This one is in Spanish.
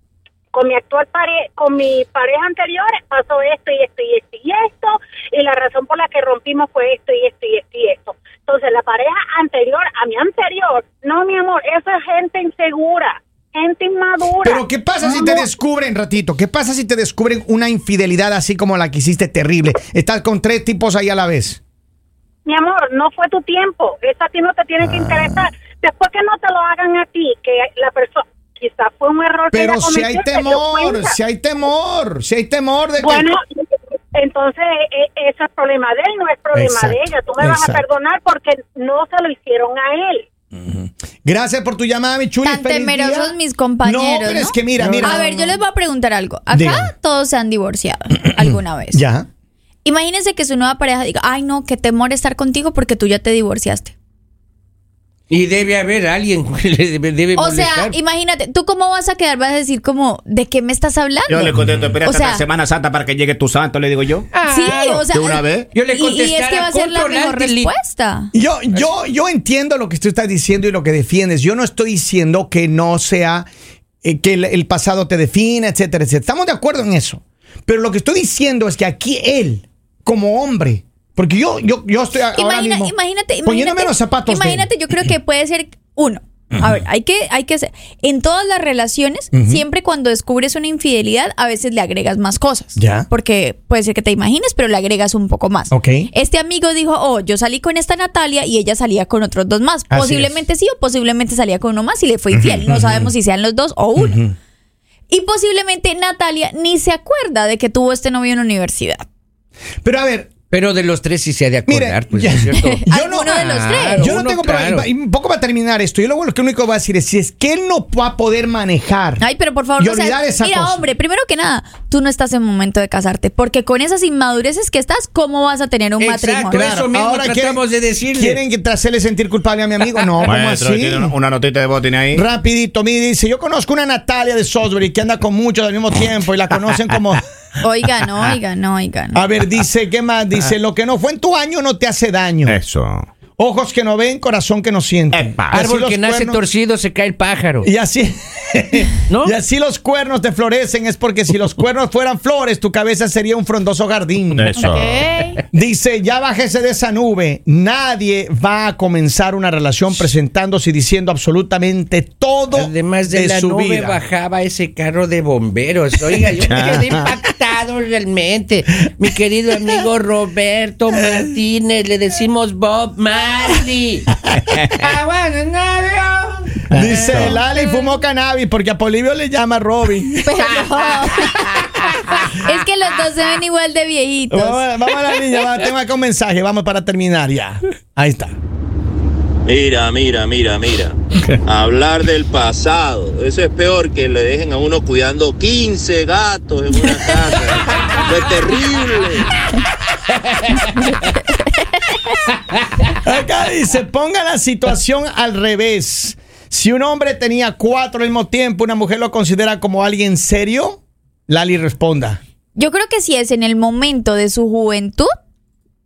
con mi actual pare con mi pareja anterior pasó esto y esto y esto y esto y la razón por la que rompimos fue esto y esto y esto y esto. Entonces la pareja anterior a mi anterior, no mi amor, eso es gente insegura, gente inmadura. Pero ¿qué pasa si te No, descubren, ratito? ¿Qué pasa si te descubren una infidelidad así como la que hiciste terrible? Estás con tres tipos ahí a la vez. mi amor, no fue tu tiempo. Esa a ti no te tiene Ah. que interesar. Después que no te lo hagan a ti, que la persona quizás fue un error que Pero ella si hay cometió, se dio temor, cuenta. si hay temor, si hay temor de que... Bueno, entonces e- e- ese es problema de él, no es problema de Exacto, ella. Tú me vas a exacto. perdonar porque no se lo hicieron a él. Gracias por tu llamada, mi chuli. Tan feliz temerosos día. mis compañeros. No, pero es que mira, mira. A ver, yo les voy a preguntar algo. Acá Diga. todos se han divorciado alguna vez. Ya. Imagínense que su nueva pareja diga, ay no, qué temor estar contigo porque tú ya te divorciaste. Y debe haber alguien que le debe, debe O sea, molestar. imagínate, ¿tú cómo vas a quedar? Vas a decir como, ¿de qué me estás hablando? Yo le contesto, espera O hasta la sea, Semana Santa para que llegue tu santo, le digo yo. Ah, Sí, o sea, de una vez. Yo le y- y, es que contestara, va a ser la controlante, mejor Lili. respuesta. Yo, yo, yo entiendo lo que tú estás diciendo y lo que defiendes. Yo no estoy diciendo que no sea, eh, que el, el pasado te defina, etcétera, etcétera. Estamos de acuerdo en eso. Pero lo que estoy diciendo es que aquí él, como hombre, porque yo, yo, yo estoy a- ahora Imagina- mismo imagínate, poniéndome imagínate, los zapatos. de él. Imagínate, yo creo que puede ser uno. A ver, hay que, hay que ser. En todas las relaciones, siempre cuando descubres una infidelidad, a veces le agregas más cosas. Ya. Porque puede ser que te imagines, pero le agregas un poco más. Ok. Este amigo dijo, oh, yo salí con esta Natalia y ella salía con otros dos más. Así posiblemente sí o posiblemente salía con uno más y le fue infiel. No sabemos si sean los dos o uno. Y posiblemente Natalia ni se acuerda de que tuvo este novio en la universidad. Pero a ver, Pero de los tres sí se ha de Mire, acordar, pues, ya- ¿no es cierto? yo no, ah, Alguno de los tres. Claro, yo no uno, tengo problema. claro. Y un poco va a terminar esto. Yo luego lo que único va a decir es si es que él no va a poder manejar. Ay, pero por favor, Y no seas- olvidar esa mira, cosa. hombre, primero que nada, tú no estás en momento de casarte, porque con esas inmadureces que estás, ¿cómo vas a tener un Exacto, matrimonio? eso mismo tratamos de decirle. Quieren que hacerle sentir culpable a mi amigo. No, ¿cómo Maestro, así? tiene una notita de botín ahí. Rapidito, mire, dice, yo conozco una Natalia de Salisbury que anda con muchos al mismo tiempo y la conocen como... Oigan, oigan, oigan. A ver, dice, ¿qué más? Dice, lo que no fue en tu año no te hace daño. Eso. Ojos que no ven, corazón que no siente. Epa. Y así Árbol los que nace cuernos- torcido se cae el pájaro. Y así, ¿No? y así los cuernos te florecen. Es porque si los cuernos fueran flores, tu cabeza sería un frondoso jardín. Eso. Ok. Dice, ya bájese de esa nube. Nadie va a comenzar una relación presentándose y diciendo absolutamente todo Además de, la su nube vida. bajaba ese carro de bomberos. Oiga, yo me quedé impactado realmente. Mi querido amigo Roberto Martínez, le decimos Bob Marley. Ah, Aguanta, novio. Dice, Lali fumó cannabis porque a Polivio le llama Robin. Pero- es que los dos se ven igual de viejitos. Vamos, a- vamos a la niña, va, tengo acá un mensaje, vamos para terminar ya. Ahí está. Mira, mira, mira, mira. Hablar del pasado. Eso es peor que le dejen a uno cuidando 15 gatos en una casa. Eso es terrible. Acá dice, ponga la situación al revés. Si un hombre tenía cuatro al mismo tiempo, una mujer lo considera como alguien serio, Lali responda. Yo creo que si es en el momento de su juventud,